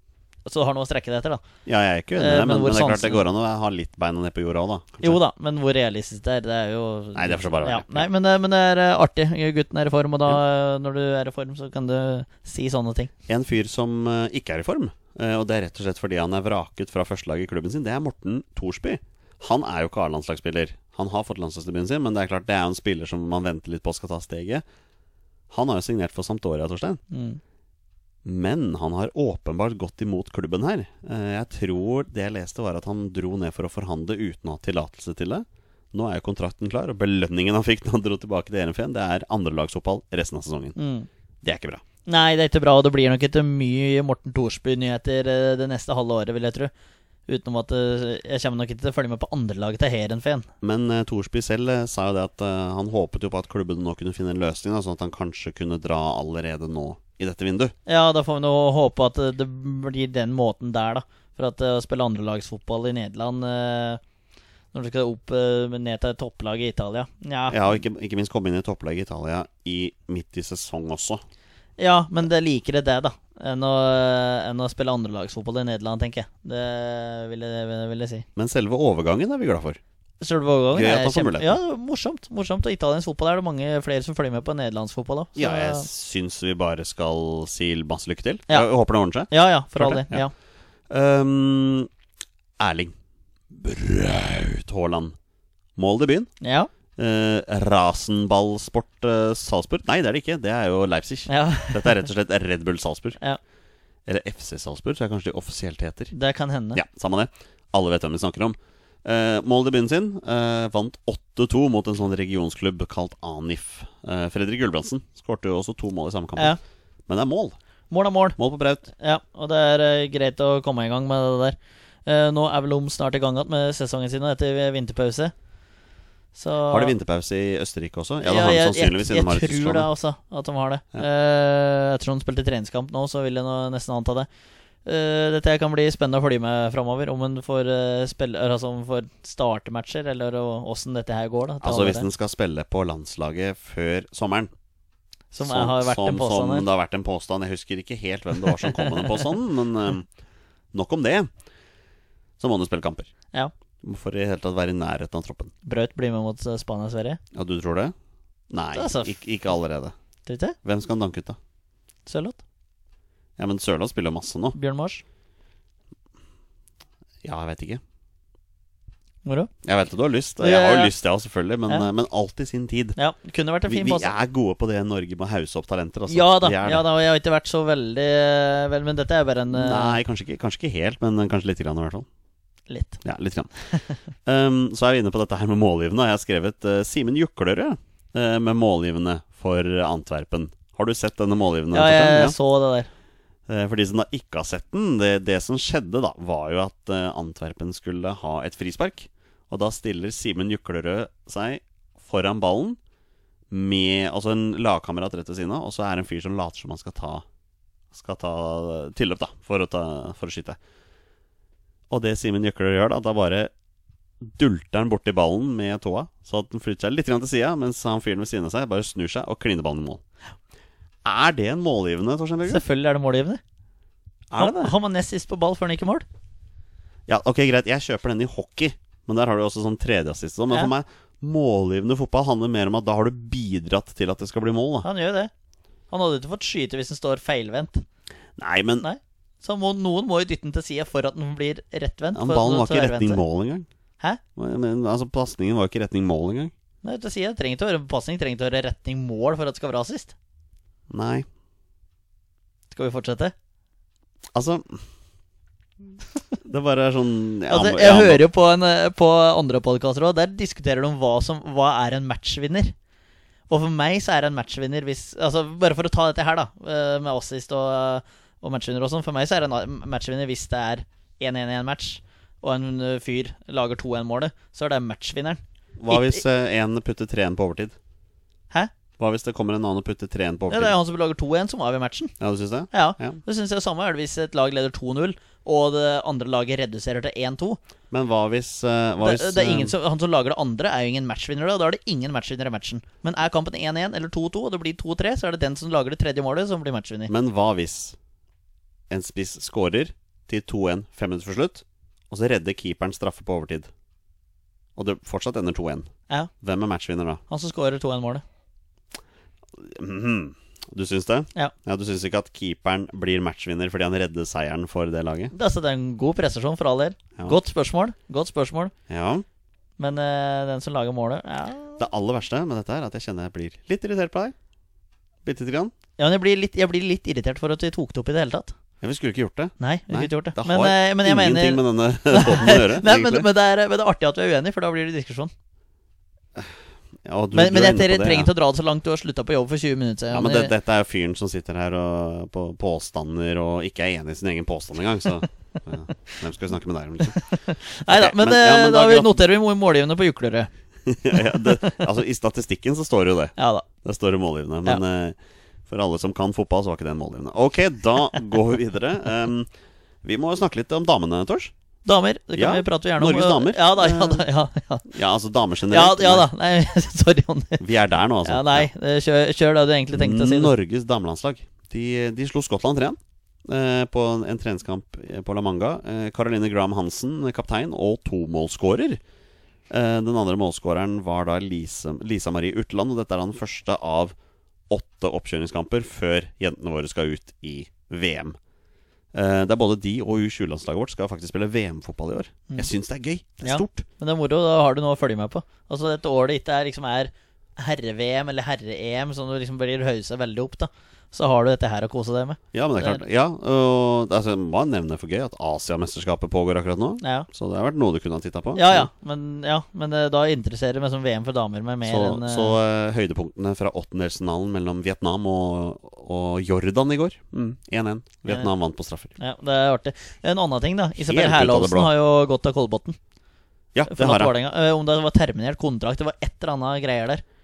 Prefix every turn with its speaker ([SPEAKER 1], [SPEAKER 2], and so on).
[SPEAKER 1] Så du har noe å strekke deg etter, da.
[SPEAKER 2] Ja, jeg er ikke enig i
[SPEAKER 1] Eh,
[SPEAKER 2] det,
[SPEAKER 1] men
[SPEAKER 2] men,
[SPEAKER 1] hvor
[SPEAKER 2] men det er klart
[SPEAKER 1] sansen-
[SPEAKER 2] det går an å ha litt beina ned på jorda òg, da. kanskje.
[SPEAKER 1] Jo da, men hvor realistisk det er, det er jo
[SPEAKER 2] Nei, det får så bare være.
[SPEAKER 1] Ja, nei, men, det- men det er eh, artig. Gutten er i form, og da, eh, når du er i form, så kan du si sånne ting.
[SPEAKER 2] En fyr som eh, ikke er i form, eh, og det er rett og slett fordi han er vraket fra førstelaget i klubben sin, det er Morten Thorsby. Han er jo ikke A-landslagsspiller. Han har fått landslagsdebuten sin, men det er klart det er jo en spiller som man venter litt på skal ta steget. Han har jo signert for Sampdoria, Torstein.
[SPEAKER 1] Mm.
[SPEAKER 2] Men han har åpenbart gått imot klubben her. Eh, Jeg tror det jeg leste var at han dro ned for å forhandle uten å ha tillatelse til det. Nå er jo kontrakten klar, og belønningen han fikk da han dro tilbake til Erenfeen, det er andrelagsopphold resten av sesongen.
[SPEAKER 1] Mm.
[SPEAKER 2] Det er ikke bra.
[SPEAKER 1] Nei, det er ikke bra, og det blir nok ikke mye Morten Thorsby-nyheter eh, det neste halve året, vil jeg tro. Utenom at eh, jeg kommer nok ikke til å følge med på andrelaget til Heerenveen.
[SPEAKER 2] Men eh, Thorsby selv eh, sa jo det at eh, han håpet jo på at klubben nå kunne finne en løsning, da, sånn at han kanskje kunne dra allerede nå i dette vinduet.
[SPEAKER 1] Ja, da får vi nå håpe at eh, det blir den måten der, da. For at eh, å spille andrelagsfotball i Nederland eh, når du skal opp eh, ned til topplaget i Italia Ja, ja.
[SPEAKER 2] Ja, og ikke, ikke minst komme inn i topplaget i Italia i, midt i sesong også.
[SPEAKER 1] men det liker det, det, da. Enn å, enn å spille andrelagsfotball i Nederland, tenker jeg. Det vil jeg, vil jeg si.
[SPEAKER 2] Men selve overgangen er vi glad for.
[SPEAKER 1] Selve overgangen
[SPEAKER 2] Gøy at
[SPEAKER 1] er
[SPEAKER 2] man får
[SPEAKER 1] kjempe...
[SPEAKER 2] muligheten.
[SPEAKER 1] Ja, morsomt. morsomt Og italiensk fotball er det mange flere som følger med på enn nederlandsk fotball òg.
[SPEAKER 2] Ja, jeg syns vi bare skal si masse lykke til.
[SPEAKER 1] Ja.
[SPEAKER 2] Jeg håper det ordner seg.
[SPEAKER 1] ja, ja, for
[SPEAKER 2] Klart
[SPEAKER 1] all del.
[SPEAKER 2] det,
[SPEAKER 1] Ja.
[SPEAKER 2] Ehm, Erling Braut Haaland. Mål debuten.
[SPEAKER 1] Ja.
[SPEAKER 2] Uh, Rasenballsport eh, Salzburg. Nei, det er det ikke. Det er jo Leipzig.
[SPEAKER 1] ja,
[SPEAKER 2] Dette er rett og slett Red Bull Salzburg.
[SPEAKER 1] Ja.
[SPEAKER 2] Eller FC Salzburg, tror jeg kanskje de offisielt heter.
[SPEAKER 1] det kan hende.
[SPEAKER 2] Ja, samme det. Alle vet hvem vi snakker om. Uh, Måldebuten sin eh, vant 8-2 mot en sånn regionsklubb kalt Anif. Eh, Fredrik Gulbrandsen skårte jo også to mål i samme kamp.
[SPEAKER 1] Ja.
[SPEAKER 2] Men det er mål.
[SPEAKER 1] Mål er mål.
[SPEAKER 2] Mål på Braut.
[SPEAKER 1] Ja, og det er eh, greit å komme i gang med det der. Eh, nå er vel Om snart i gang igjen med sesongen sin etter vinterpause. Så
[SPEAKER 2] Har de vinterpause i Østerrike også? Ja, det
[SPEAKER 1] Ja,
[SPEAKER 2] har de
[SPEAKER 1] jeg-
[SPEAKER 2] sannsynligvis.
[SPEAKER 1] Jeg,
[SPEAKER 2] siden de har
[SPEAKER 1] jeg,
[SPEAKER 2] et
[SPEAKER 1] tror det
[SPEAKER 2] utslagskamp.
[SPEAKER 1] også, at de har det.
[SPEAKER 2] Ja.
[SPEAKER 1] Eh, jeg tror de spilte treningskamp nå, så vil jeg nå nesten anta det. Eh, dette her kan bli spennende å følge med framover, om en får, eh, spille, altså om en får starte matcher, eller åssen dette her går. Da, til
[SPEAKER 2] Altså
[SPEAKER 1] alle
[SPEAKER 2] Hvis den skal spille på landslaget før sommeren,
[SPEAKER 1] der. Som jeg har vært
[SPEAKER 2] som,
[SPEAKER 1] en påstand
[SPEAKER 2] Som
[SPEAKER 1] her.
[SPEAKER 2] det har vært en påstand. Jeg husker ikke helt hvem det var som kom med den påstanden, men eh, nok om det. Så må du spille kamper.
[SPEAKER 1] Ja.
[SPEAKER 2] For i det hele tatt være i nærheten av troppen.
[SPEAKER 1] Braut blir med mot eh, Spania og Sverige.
[SPEAKER 2] Ja, du tror det? Nei,
[SPEAKER 1] Det er så-
[SPEAKER 2] ikke, ikke allerede.
[SPEAKER 1] Tror du ikke?
[SPEAKER 2] Hvem skal han danke ut, da?
[SPEAKER 1] Sørloth?
[SPEAKER 2] Ja, men Sørloth spiller jo masse nå.
[SPEAKER 1] Bjørn Mars?
[SPEAKER 2] Ja, jeg vet ikke.
[SPEAKER 1] Moro?
[SPEAKER 2] Jeg vet at du har lyst.
[SPEAKER 1] Ja,
[SPEAKER 2] Jeg har
[SPEAKER 1] ja.
[SPEAKER 2] jo lyst, jeg òg, selvfølgelig. Men,
[SPEAKER 1] Ja.
[SPEAKER 2] eh, men alt i sin tid.
[SPEAKER 1] Ja, det kunne vært en
[SPEAKER 2] Vi,
[SPEAKER 1] fin
[SPEAKER 2] vi
[SPEAKER 1] påstand.
[SPEAKER 2] er gode på det i Norge med å hause opp talenter. Altså.
[SPEAKER 1] Ja da,
[SPEAKER 2] Vi er
[SPEAKER 1] ja
[SPEAKER 2] det.
[SPEAKER 1] da, og jeg har ikke vært så veldig eh, Vel, men dette er bare en eh,
[SPEAKER 2] Nei, kanskje ikke, kanskje ikke helt, men eh, kanskje litt grann, i hvert fall.
[SPEAKER 1] litt.
[SPEAKER 2] Ja, litt grann. um, så er vi inne på dette her med målgivende. og Jeg har skrevet eh, Simen Juklerød eh, med målgivende for Antwerpen. Har du sett denne målgivende?
[SPEAKER 1] Ja, jeg
[SPEAKER 2] Torstein?
[SPEAKER 1] så det der.
[SPEAKER 2] Eh, For de som da ikke har sett den, det, det som skjedde da, var jo at eh, Antwerpen skulle ha et frispark. Og da stiller Simen Juklerød seg foran ballen med altså en lagkamerat rett ved siden av, og så er det en fyr som later som han skal ta Skal ta eh, tilløp, da, for å, ta, for å skyte. Og det Simen Juklerød gjør, da, da bare dulter han borti ballen med tåa, så at den flytter seg litt grann til sida, mens han fyren ved siden av seg bare snur seg og kliner ballen i mål. Er det en målgivende, Torstein Børge?
[SPEAKER 1] Selvfølgelig er det målgivende.
[SPEAKER 2] Er det det?
[SPEAKER 1] Han, han var nest sist på ball før han gikk i mål.
[SPEAKER 2] Ja, ok, greit, jeg kjøper den i hockey, men der har du også sånn tredjeassist. og sånn, Men
[SPEAKER 1] Ja.
[SPEAKER 2] for meg, målgivende fotball handler mer om at da har du bidratt til at det skal bli mål. Da.
[SPEAKER 1] Han gjør jo det. Han hadde ikke fått skyte hvis han står feilvendt.
[SPEAKER 2] Nei, men
[SPEAKER 1] Nei. Så må, noen må jo dytte den til sida for at den blir rettvendt.
[SPEAKER 2] ja,
[SPEAKER 1] for at
[SPEAKER 2] ballen
[SPEAKER 1] den
[SPEAKER 2] var ikke
[SPEAKER 1] skal
[SPEAKER 2] i
[SPEAKER 1] være
[SPEAKER 2] retning
[SPEAKER 1] vendt.
[SPEAKER 2] mål engang.
[SPEAKER 1] Hæ?
[SPEAKER 2] Men, altså, Pasningen var jo ikke i retning mål engang.
[SPEAKER 1] Nei, til sida. Trenger ikke å være passning, trenger ikke å være retning mål for at det skal være assist.
[SPEAKER 2] Nei.
[SPEAKER 1] Skal vi fortsette?
[SPEAKER 2] Altså Det bare er sånn ja,
[SPEAKER 1] altså,
[SPEAKER 2] må-
[SPEAKER 1] jeg
[SPEAKER 2] ja, må-
[SPEAKER 1] hører jo på, en, eh, på andre podkaster òg. Der diskuterer de om hva, som, hva er en matchvinner. Og for meg så er en matchvinner hvis altså Bare for å ta dette her, da, eh, med oss sist og, og matchvinner og sånn. For meg så er en a- matchvinner hvis det er 1-1-1-match, og en eh, fyr lager 2-1-målet. Så er det matchvinneren.
[SPEAKER 2] Hva hvis eh, en putter treen på overtid?
[SPEAKER 1] Hæ?
[SPEAKER 2] Hva hvis det kommer en annen og putter treen på
[SPEAKER 1] Ja,
[SPEAKER 2] overtid?
[SPEAKER 1] det er
[SPEAKER 2] Ja,
[SPEAKER 1] han som lager 2-1, som avgjør matchen.
[SPEAKER 2] du syns det?
[SPEAKER 1] Ja.
[SPEAKER 2] Ja.
[SPEAKER 1] Det syns jeg er samme er det hvis et lag leder 2-0, og det andre laget reduserer til 1-2.
[SPEAKER 2] Men hva hvis, eh, hva
[SPEAKER 1] Det,
[SPEAKER 2] hvis
[SPEAKER 1] det er
[SPEAKER 2] eh,
[SPEAKER 1] ingen som, han som lager det andre, er jo ingen matchvinner. Da, da er det ingen matchvinner i matchen. Men er kampen 1-1 eller 2-2, og det blir 2-3, så er det den som lager det tredje målet, som blir matchvinner.
[SPEAKER 2] Men hva hvis en spiss scorer til 2-1 fem minutter for slutt, og så redder keeperen straffe på overtid? Og det fortsatt ender 2-1.
[SPEAKER 1] Ja.
[SPEAKER 2] Hvem er matchvinner da?
[SPEAKER 1] Han som scorer 2-1-målet.
[SPEAKER 2] Mhm. Du syns det?
[SPEAKER 1] Ja.
[SPEAKER 2] Du syns ikke at keeperen blir matchvinner fordi han redder seieren for det laget?
[SPEAKER 1] Det er altså det er en god prestasjon for all del.
[SPEAKER 2] Ja.
[SPEAKER 1] Godt spørsmål. Godt spørsmål.
[SPEAKER 2] Ja.
[SPEAKER 1] Men eh, den som lager målet ja.
[SPEAKER 2] Det aller verste med dette er at jeg kjenner jeg blir litt irritert på deg. Bitte lite grann.
[SPEAKER 1] ja, men jeg blir, litt, jeg blir litt irritert for at vi tok det opp i det hele tatt.
[SPEAKER 2] Ja, vi skulle ikke gjort det.
[SPEAKER 1] Nei, vi
[SPEAKER 2] Nei,
[SPEAKER 1] kunne ikke gjort det.
[SPEAKER 2] Det
[SPEAKER 1] Men,
[SPEAKER 2] har
[SPEAKER 1] eh, men jeg
[SPEAKER 2] ingenting med
[SPEAKER 1] mener
[SPEAKER 2] denne båten å gjøre.
[SPEAKER 1] Nei, men,
[SPEAKER 2] egentlig.
[SPEAKER 1] men, det er, men det er artig at vi er uenige, for da blir det diskusjon.
[SPEAKER 2] Ja, du-
[SPEAKER 1] Men,
[SPEAKER 2] du
[SPEAKER 1] men
[SPEAKER 2] er
[SPEAKER 1] jeg
[SPEAKER 2] inne på det,
[SPEAKER 1] trenger
[SPEAKER 2] ja.
[SPEAKER 1] ikke å dra det så langt. Du har slutta på jobb for 20 minutter siden.
[SPEAKER 2] Ja, men det, dette er jo fyren som sitter her og, på påstander og ikke er enig i sin egen påstand engang, så ja, hvem skal vi snakke med deg om, liksom?
[SPEAKER 1] Neida,
[SPEAKER 2] ok,
[SPEAKER 1] men,
[SPEAKER 2] men- ja,
[SPEAKER 1] eh,
[SPEAKER 2] men
[SPEAKER 1] da
[SPEAKER 2] da
[SPEAKER 1] vi
[SPEAKER 2] grat-
[SPEAKER 1] noterer vi målgivende på Juklerød.
[SPEAKER 2] ja, det, altså, I statistikken så står det jo det.
[SPEAKER 1] Ja da.
[SPEAKER 2] Det står det målgivende. Men eh, for alle som kan fotball, så var ikke det en målgivende. Ok, da går vi videre. Em, vi må jo snakke litt om damene, Tors.
[SPEAKER 1] Damer, det kan
[SPEAKER 2] Ja,
[SPEAKER 1] vi prate gjerne om.
[SPEAKER 2] Norges damer.
[SPEAKER 1] Ja da, ja da. Ja, ja.
[SPEAKER 2] Ja, altså damer
[SPEAKER 1] ja,
[SPEAKER 2] generelt.
[SPEAKER 1] ja da. Nei, sorry, Jonny.
[SPEAKER 2] Vi er der nå, altså.
[SPEAKER 1] Ja, nei, eh, kjør, kjør det du egentlig tenkte å si. da.
[SPEAKER 2] Norges damelandslag. De, de slo Skottland 3-1 eh, på en, en treningskamp eh, på La Manga. Eh, Caroline Graham Hansen, eh, kaptein, og tomålsskårer. Eh, den andre målskåreren var da Lise, Lisa Marie Utland, og dette er da den første av åtte oppkjøringskamper før jentene våre skal ut i VM. Eh, det er både de og U20-landslaget vårt skal faktisk spille VM-fotball i år. Jeg syns det er gøy. Det er
[SPEAKER 1] Mm. Ja.
[SPEAKER 2] stort.
[SPEAKER 1] Men det er moro, da har du noe å følge med på. Altså dette året det ikke er, liksom, er herre-VM eller herre-EM, som du liksom blir hausa veldig opp, da. Så har du dette her å kose deg med.
[SPEAKER 2] Ja, men det er klart. Ja, og altså, jeg må nevne for gøy at Asiamesterskapet pågår akkurat nå.
[SPEAKER 1] Ja ja.
[SPEAKER 2] Så det har vært noe du kunne ha titta på.
[SPEAKER 1] Ja, ja. Men, ja, men eh, da interesserer det meg som VM for damer meg mer
[SPEAKER 2] så,
[SPEAKER 1] enn eh,
[SPEAKER 2] så eh, høydepunktene fra åttendelsfinalen mellom Vietnam og, og Jordan i går. Mm, 1-1. Vietnam vant på straffer.
[SPEAKER 1] Ja, det er artig. En annen ting, da. Isabel
[SPEAKER 2] Helt ut av det
[SPEAKER 1] Herlovsen
[SPEAKER 2] blå.
[SPEAKER 1] har jo gått av Kolbotn.
[SPEAKER 2] Ja, det
[SPEAKER 1] forlatt
[SPEAKER 2] har jeg.
[SPEAKER 1] Vålerenga. Eh, Om det var terminert kontrakt, det var et eller annet greier der.